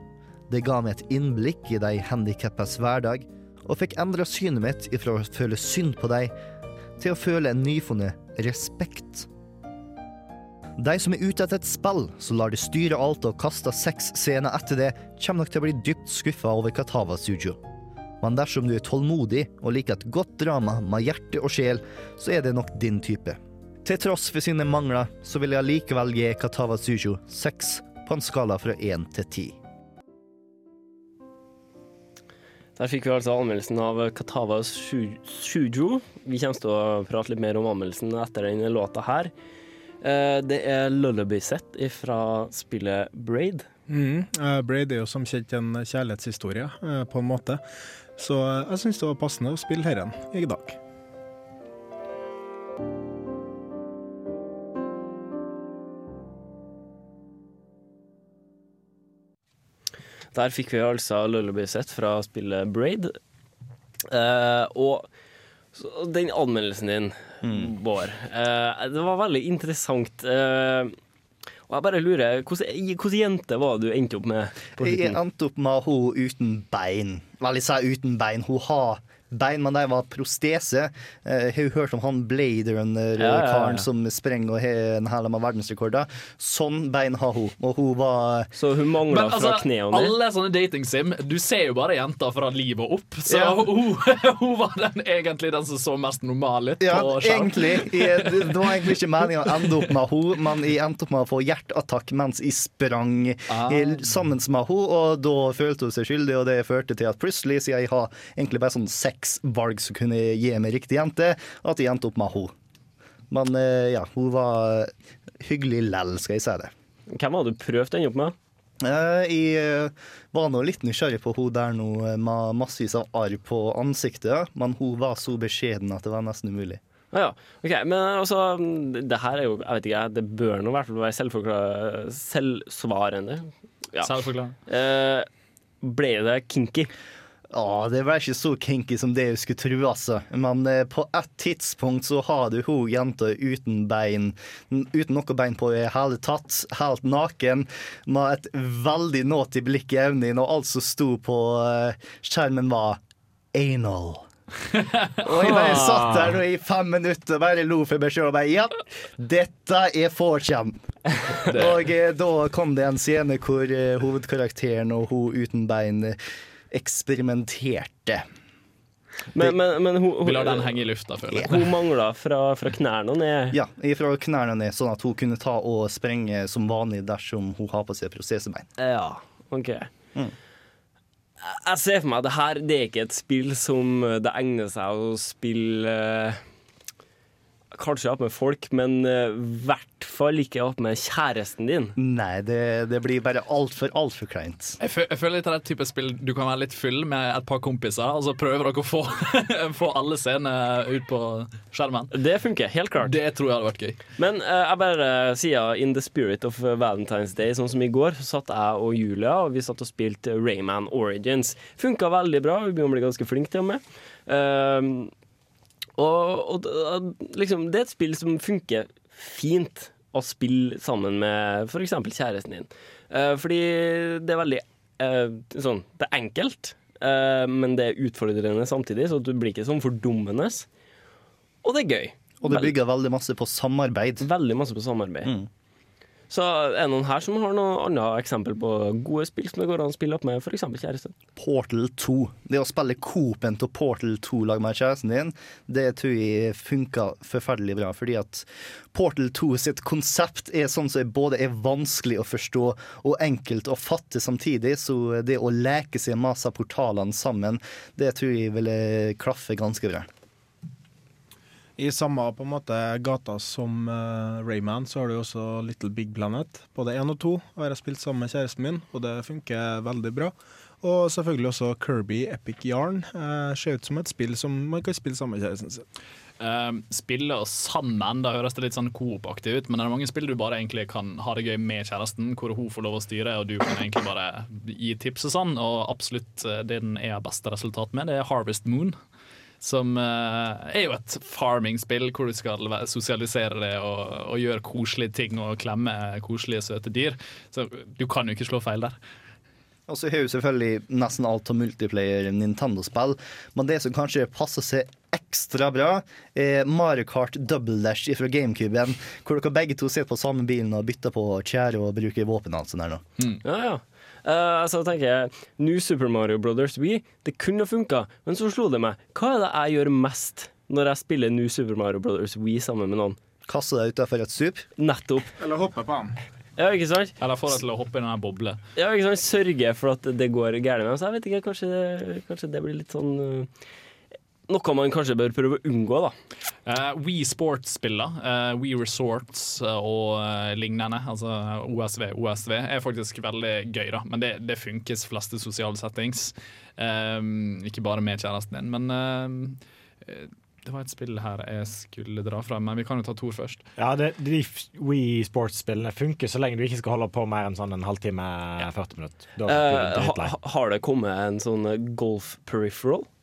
Det ga meg et innblikk i de handikappes hverdag, og fikk endra synet mitt ifra å føle synd på dem, til å føle en nyfunnet respekt. De som er ute etter et spill som lar det styre alt og kaster seks scener etter det, kommer nok til å bli dypt skuffa over Katawa Sujo. Men dersom du er tålmodig og liker et godt drama med hjerte og sjel, så er det nok din type. Til tross for sine mangler, så vil jeg likevel gi Katawa Sujo seks på en skala fra én til ti. Der fikk vi altså anmeldelsen av Katawa Sujo. Vi kommer til å prate litt mer om anmeldelsen etter denne låta her. Eh, Det er Lullaby Set fra spillet Braid. Mm. eh, Braid er jo som kjent en kjærlighetshistorie, eh, på en måte. Så eh, jeg syns det var passende å spille herren i dag. Der fikk vi altså Lullaby Set fra spillet Braid. Eh, og så den anmeldelsen din, Bård, eh, det var veldig interessant. Eh, og jeg bare lurer, hvordan jente var det du endte opp med? på Jeg endte opp med hun uten bein. Vel, sier uten bein. Hun har bein, men de var prostese. Eh, Har du hørt om han Blade Ja, ja, Runner-karen ja. som sprenger og har en hæl med verdensrekorder? Sånn bein har hun, og hun var Så hun mangla Men altså, alle sånne datingsim, du ser jo bare jenter fra livet opp. Så Ja. hun, hun var den, egentlig den som så mest normal ut Ja, på skjerm. egentlig. Jeg, det var egentlig ikke meningen å ende opp med henne, men jeg endte opp med å få hjerteattakk mens jeg sprang Ah. eh, sammen med henne, og da følte hun seg skyldig, og det førte til at plutselig, siden jeg har egentlig bare sånn seks valg som kunne gi meg riktig jente, at jeg endte opp med henne. Men eh, ja, hun var hyggelig lell, skal jeg si det. Hvem hadde du prøvd å ende opp med? Eh, Jeg eh, var nå litt nysgjerrig på hun der nå med massevis av arr på ansiktet, men hun var så beskjeden at det var nesten umulig. Ah, ja. ok, Men altså, det her er jo Jeg vet ikke, det bør nå i hvert fall være selvsvarende. Ja. Selvforklarende. Eh, ble det kinky? Ja, det var ikke så kinky som det jeg skulle tro, altså. Men eh, på et tidspunkt så har du hun jenta uten bein, uten noe bein på i hele tatt, helt naken, med et veldig naughty blikk i øynene og alt som sto på eh, skjermen var anal. og jeg bare satt der nå i fem minutter og bare lo for meg sjøl og bare Ja, dette er 4chan. og eh, da kom det en scene hvor eh, hovedkarakteren og hun uten bein eh, eksperimenterte. Men, men, men hun, Vi lar den henge i lufta, føler jeg. Hun mangla fra, fra knærne og ned. Ja, fra knærne ned, sånn at hun kunne ta og sprenge som vanlig dersom hun har på seg prosesebein. Ja, OK. Mm. Jeg ser for meg at det her det er ikke et spill som det egner seg å spille eh, Kanskje opp med folk, men eh, i hvert fall ikke opp med kjæresten din. Nei, det, det blir bare altfor, altfor kleint. Jeg, jeg føler litt av det type spill Du kan være litt full med et par kompiser, og så prøver dere å få, få alle scenene ut på skjermen. Det funker, helt klart. Det tror jeg hadde vært gøy. Men uh, jeg bare sier in the spirit of Valentine's Day, sånn som i går, så satt jeg og Julia og vi satt og spilte Rayman Origins. Funka veldig bra, vi begynner å bli ganske flinke til og med. Ehm, og, og liksom, det er et spill som funker fint å spille sammen med f.eks. kjæresten din. Uh, fordi det er veldig uh, sånn Det er enkelt, uh, men det er utfordrende samtidig, så du blir ikke sånn fordummende. Og det er gøy. Og det bygger veldig masse på samarbeid. Veldig masse på samarbeid. Så er det noen her som har noe annet eksempel på gode spill som det går an å spille opp med f.eks. kjæresten? Portal 2. Det å spille Coop-en til Portal 2 lag med kjæresten din, det tror jeg funker forferdelig bra. Fordi at Portal 2 sitt konsept er sånn som både er vanskelig å forstå og enkelt å fatte samtidig. Så det å leke seg med disse portalene sammen, det tror jeg ville klaffe ganske bra. I samme på en måte gata som uh, Rayman, så har du også Little Big Planet. Både én og to har jeg spilt sammen med kjæresten min, og det funker veldig bra. Og selvfølgelig også Kirby Epic Yarn. Uh, ser ut som et spill som man kan spille sammen med kjæresten sin. Uh, spille sammen, da høres det litt sånn coop-aktig ut, men det er mange spill du bare egentlig kan ha det gøy med kjæresten, hvor hun får lov å styre, og du kan egentlig bare gi tips og sånn. Og absolutt eh, det den er beste resultat med, det er Harvest Moon. Som eh, er jo et farming-spill hvor du skal sosialisere det og, og gjøre koselige ting og klemme koselige, søte dyr. Så du kan jo ikke slå feil der. Og så har jo selvfølgelig nesten alt av multiplayer Nintendo-spill, men det som kanskje passer seg ekstra bra, er Mario Kart Double Dash fra GameCuben, hvor dere begge to sitter på samme bilen og bytter på tjære og bruker våpen og der nå. Ja, ja. Eh, så tenker jeg New Super Mario Brothers Wii, det kunne funka, men så slo det meg. Hva er det jeg gjør mest når jeg spiller New Super Mario Brothers Wii sammen med noen? Kaste deg utafor et sup? Nettopp. Eller hoppe på ham. Ja, ikke sant? Eller få deg til å hoppe i den boble. Ja, ikke sant? Sørge for at det går gærent med dem. Så jeg vet ikke, kanskje, kanskje det blir litt sånn eh, Noe man kanskje bør prøve å unngå, da. Uh, We Sports-spiller, uh, We Resorts uh, og uh, lignende, altså OSV, OSV, er faktisk veldig gøy, da. Men det, det funkes fleste sosiale settings. Ikke bare med kjæresten din, men eh, det var et spill her jeg skulle dra fra, men vi kan jo ta Tor først. Ja, det, de Wii Sports-spillene funker så lenge du ikke skal holde på mer enn sånn en halvtime, 40 minutter. Da Eh, ha, har det kommet en sånn eh, golf peripheral?